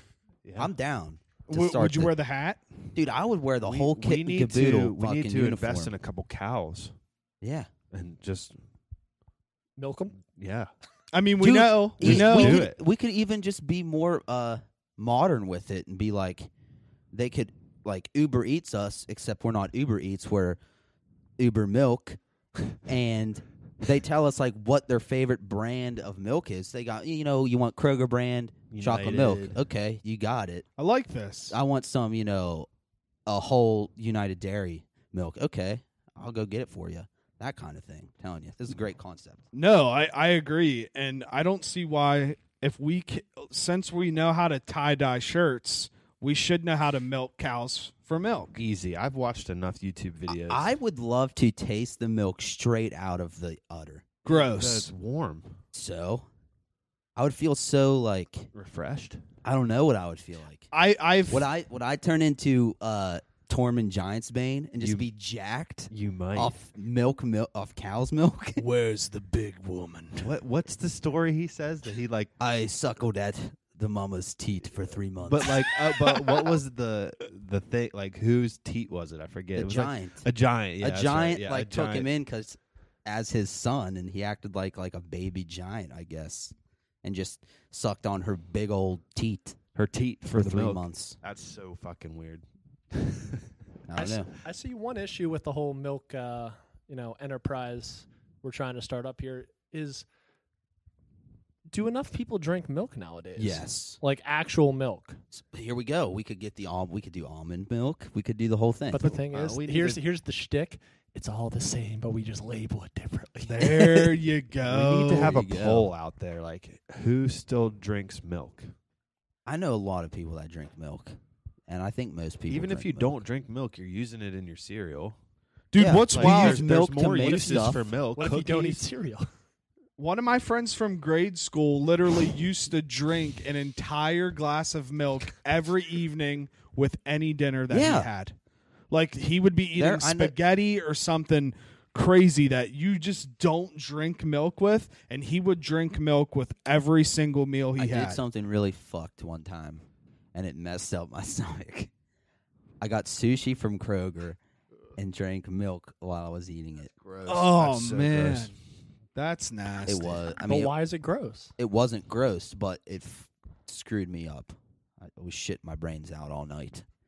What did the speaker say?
Yeah. I'm down. To W- start would you the- wear the hat? Dude, I would wear the We- whole we kit need and caboodle. to, we fucking need to uniform. invest in a couple cows yeah. and just Milk 'em? yeah. I mean, we Dude, know. we We E- know. We Do could, it. we could even just be more uh, modern with it and be like, they could like Uber Eats us, except we're not Uber Eats. We're Uber Milk, and they tell us like what their favorite brand of milk is. They got you know you want Kroger brand chocolate milk. United. Okay, you got it. I like this. I want some, you know, a whole United Dairy milk. Okay, I'll go get it for you. That kind of thing. telling you, this is a great concept. No, I, I agree. And I don't see why, if we, c- since we know how to tie dye shirts, we should know how to milk cows for milk. Easy. I've watched enough YouTube videos. I would love to taste the milk straight out of the udder. Gross. it's warm, So, I would feel so like refreshed. I don't know what I would feel like. I, I've, Would I would I turn into uh Tormund Giantsbane and just You- be jacked You might. off milk milk off cow's milk? where's the big woman? What What's the story he says that he like? I suckled at the mama's teat for three months. But like, uh, but what was the the thing? Like, whose teat was it? I forget. the it was like- giant. a giant. Yeah, a that's right. giant Yeah, a like took him giant. in because as his son, and he acted like like a baby giant, I guess, and just sucked on her big old teat her teat for, for, the three milk. months. That's so fucking weird. I don't s- know. I see one issue with the whole milk, uh, you know, enterprise we're trying to start up here is do enough people drink milk nowadays? Yes. Like actual milk. S- Here we go. We could get the al- we could do almond milk. We could do the whole thing. But the thing Uh, is, we need here's to- here's the shtick. It's all the same, but we just label it differently. There you we go. need to have a you go. poll out there, like who still drinks milk, I know a lot of people that drink milk, and I think most people. even if drink you milk. don't drink milk, you're using it in your cereal. Dude, Yeah, what's like, wild? there's- milk to more make uses stuff. for milk. What if you don't eat Cookies. cereal? One of my friends from grade school literally used to drink an entire glass of milk every evening with any dinner that Yeah. he had. Like he would be eating There- I know- spaghetti or something crazy that you just don't drink milk with, and he would drink milk with every single meal he I had. did something really fucked one time, and it messed up my stomach. I got sushi from Kroger and drank milk while I was eating it. oh That's so man, gross. that's nasty. It was. I mean, it but why is it gross? it wasn't gross, but it f- screwed me up. I was shit my brains out all night.